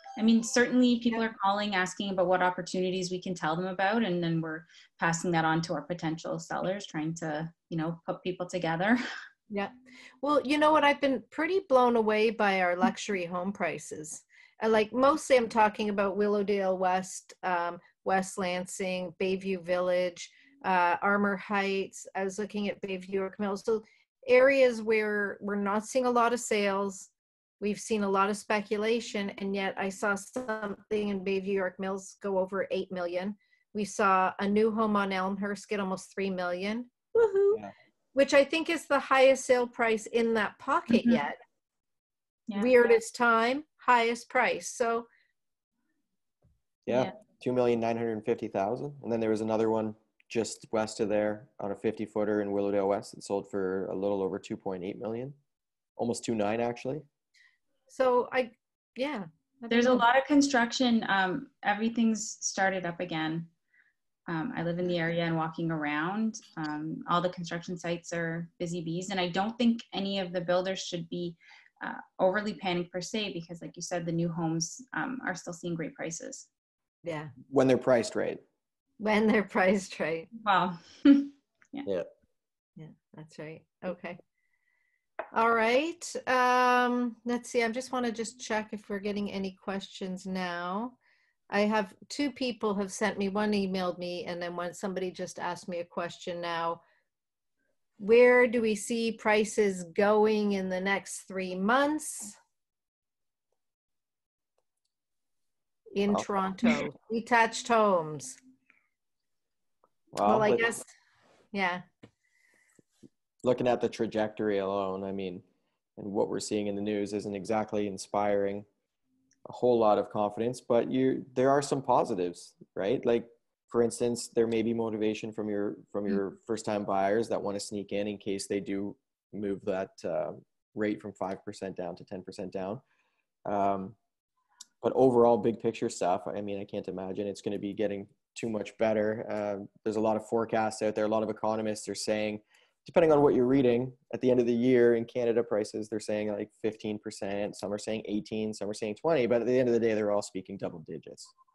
i mean certainly people are calling asking about what opportunities we can tell them about and then we're passing that on to our potential sellers trying to you know put people together Yeah. Well, you know what? I've been pretty blown away by our luxury home prices. Like mostly, I'm talking about Willowdale West, um, West Lansing, Bayview Village, uh, Armour Heights. I was looking at Bayview York Mills. So areas where we're not seeing a lot of sales. We've seen a lot of speculation, and yet I saw something in Bayview York Mills go over eight million. We saw a new home on Elmhurst get almost three million. Woohoo! Yeah. Which I think is the highest sale price in that pocket Mhm. yet. yeah Weirdest time, highest price. So Yeah, Yeah. two million nine hundred fifty thousand, and then there was another one just west of there on a fifty footer in Willowdale West that sold for a little over two point eight million, almost two nine actually. So I yeah. I don't There's a lot of construction. Um, everything's started up again. Um, I live in the area and walking around. Um, all the construction sites are busy bees, and I don't think any of the builders should be uh, overly panicked per se, because, like you said, the new homes um, are still seeing great prices. Yeah. When they're priced right. When they're priced right. Wow. Yeah. Yeah, that's right. Okay. All right. Um, let's see. I just want to just check if we're getting any questions now. I have two people have sent me, one emailed me, and then one somebody just asked me a question now. Where do we see prices going in the next three months? In Toronto, detached homes. Well, I guess, yeah. Looking at the trajectory alone, I mean, and what we're seeing in the news isn't exactly inspiring. a whole lot of confidence, but you there are some positives, right? Like for instance, there may be motivation from your from Mm. your first time buyers that want to sneak in in case they do move that uh, rate from five percent down to ten percent down. Um, but overall, big picture stuff. I mean, I can't imagine it's going to be getting too much better. Um, there's a lot of forecasts out there. A lot of economists are saying, depending on what you're reading, at the end of the year in Canada prices, they're saying like 15%. Some are saying 18. Some are saying 20. But at the end of the day, they're all speaking double digits.